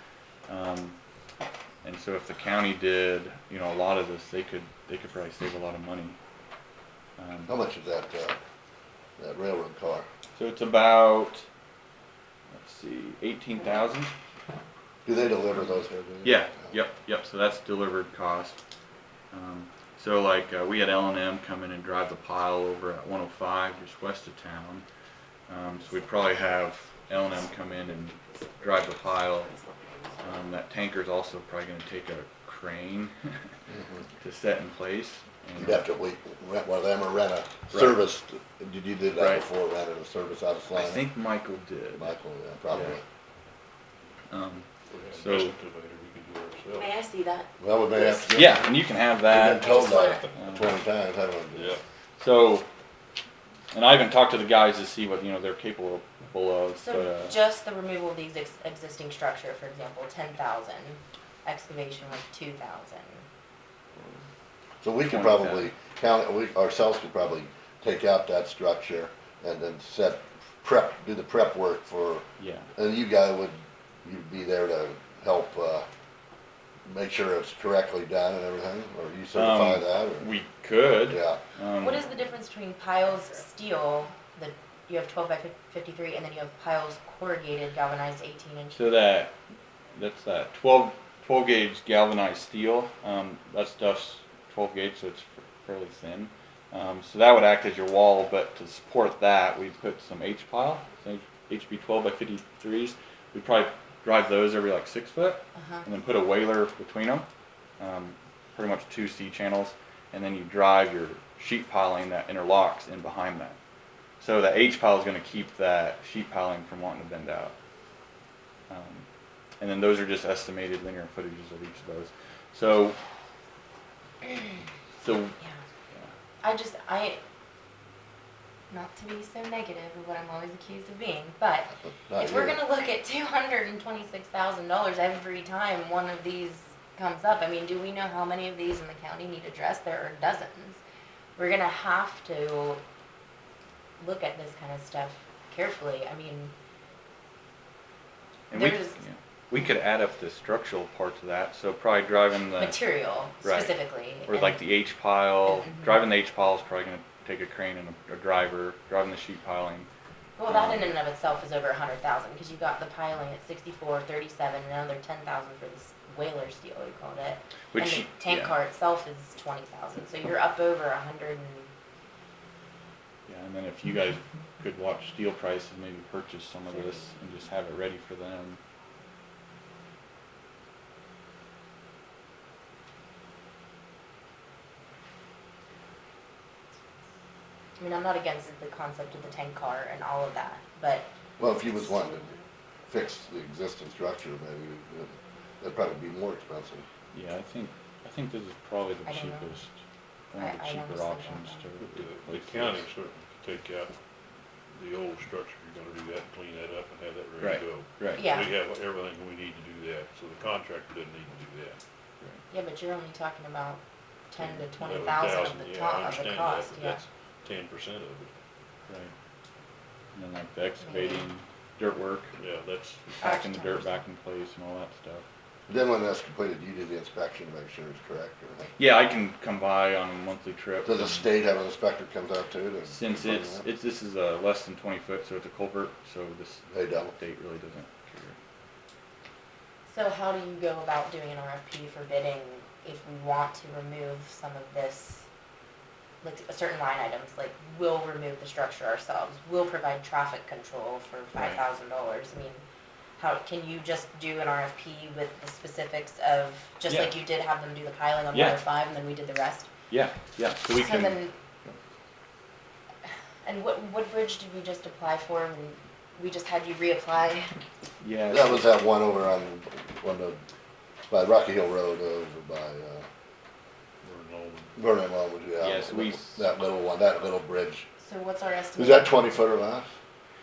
Um, and so if the county did, you know, a lot of this, they could, they could probably save a lot of money. Um, How much is that, uh, that railroad car? so it's about, let's see, eighteen thousand? Do they deliver those every? year? Yeah, yep, yep, so that's delivered cost. Um, so like, uh, we had L and M come in and drive the pile over at one oh five, just west of town. Um, so we'd probably have L and M come in and drive the pile. Um, that tanker's also probably gonna take a crane to set in place. and- Mm-hmm. You'd have to wait, rent one of them or rent a service, did you do Right. that before, rented a service out of I Slime? think Michael did. Michael, yeah, probably. Yeah. Um, So- Investigator, we could do it May ourselves. I see that? Well, we may have to. yeah, and you can have that. We've been told that Uh, twenty times, haven't we? Yeah, So, and I haven't talked to the guys to see what, you know, they're capable of, but, So uh, just the removal of these ex- existing structure, for example, ten thousand, excavation was two thousand. So we could 20,000. probably, county, we, ourselves could probably take out that structure and then set, prep, do the prep work for, yeah, and you guy would, you'd be there to help, uh, make sure it's correctly done and everything, or you certify Um, that, or? we could. Yeah, um, What is the difference between piles steel, that you have twelve by fif- fifty-three, and then you have piles corrugated galvanized eighteen inch? So that, that's that 12, 12 gauge galvanized steel, um, that stuff's twelve gauge, so it's fairly thin. Um, so that would act as your wall, but to support that, we put some H pile, some HB twelve by fifty-threes. We'd probably drive those every like six foot. Uh-huh, and then put a whaler between them, um, pretty much two C channels, and then you drive your sheet piling that interlocks in behind that. So the H pile is going to keep that sheet piling from wanting to bend out. Um, and then those are just estimated linear footages of each of those. So, so yeah. I just, I, not to be so negative of what I'm always accused of being, but not If we're you. gonna look at two hundred and twenty-six thousand dollars every time one of these comes up, I mean, do we know how many of these in the county need addressed? There are dozens. We're gonna have to look at this kind of stuff carefully. I mean, and we, There's- yeah. we could add up the structural parts of that. So probably driving the material Uh, Right. specifically. Or like and- the H pile, Mhm. driving the H pile is probably gonna take a crane and a, a driver, driving the sheet piling. Well, um, that in and of itself is over a hundred thousand, because you got the piling at sixty-four, thirty-seven, and another ten thousand for this whaler steel, you called it. And Which the tank yeah, car itself is twenty thousand, so you're up over a hundred and Yeah, and then if you guys could watch steel prices, maybe purchase some of this and just have it ready for them. I mean, I'm not against the concept of the tank car and all of that, but Well, if you was wanting to fix the existing structure, maybe, we could- that'd probably be more expensive. Yeah, I think, I think this is probably the I don't know. cheapest, one of I- the I cheaper honestly options don't to. the, the replace county this. certainly could take out the old structure, you're gonna do that, and clean that up and have that Right, ready to go. right. Yeah. We have everything we need to do that, so the contractor doesn't need to do that. yeah, but you're only talking about ten to twenty Eleven thousand of the yeah, I top of the understand that, cost, but yeah. that's Ten percent of it, Right. And then like the excavating, dirt work, yeah, that's, packing the dirt Architects. back in place and all that stuff. Then when that's completed, you do the inspection, make sure it's correct, or, Yeah, I can come by on a monthly trip. does the and- state have an inspector comes out too? to- Since it's, it's, this is a less than twenty foot, so it's a culvert, so this They don't. update really doesn't care. So how do you go about doing an RFP for bidding if we want to remove some of this, like certain line items, like we'll remove the structure ourselves, we'll provide traffic control for Right. five thousand dollars, I mean, how, can you just do an RFP with the specifics of, just Yeah. like you did have them do the piling on Yeah. one oh five and then we did the rest? Yeah, yeah, so we So can, then, and what, what bridge did we just apply for when we just had you reapply? yeah, That so- was that one over on, one of, by Rocky Hill Road, over by, uh, we're in all, Vernon Longwood, yeah. Yes, we- That little one, that little bridge, So what's our estimate? is that twenty foot or less?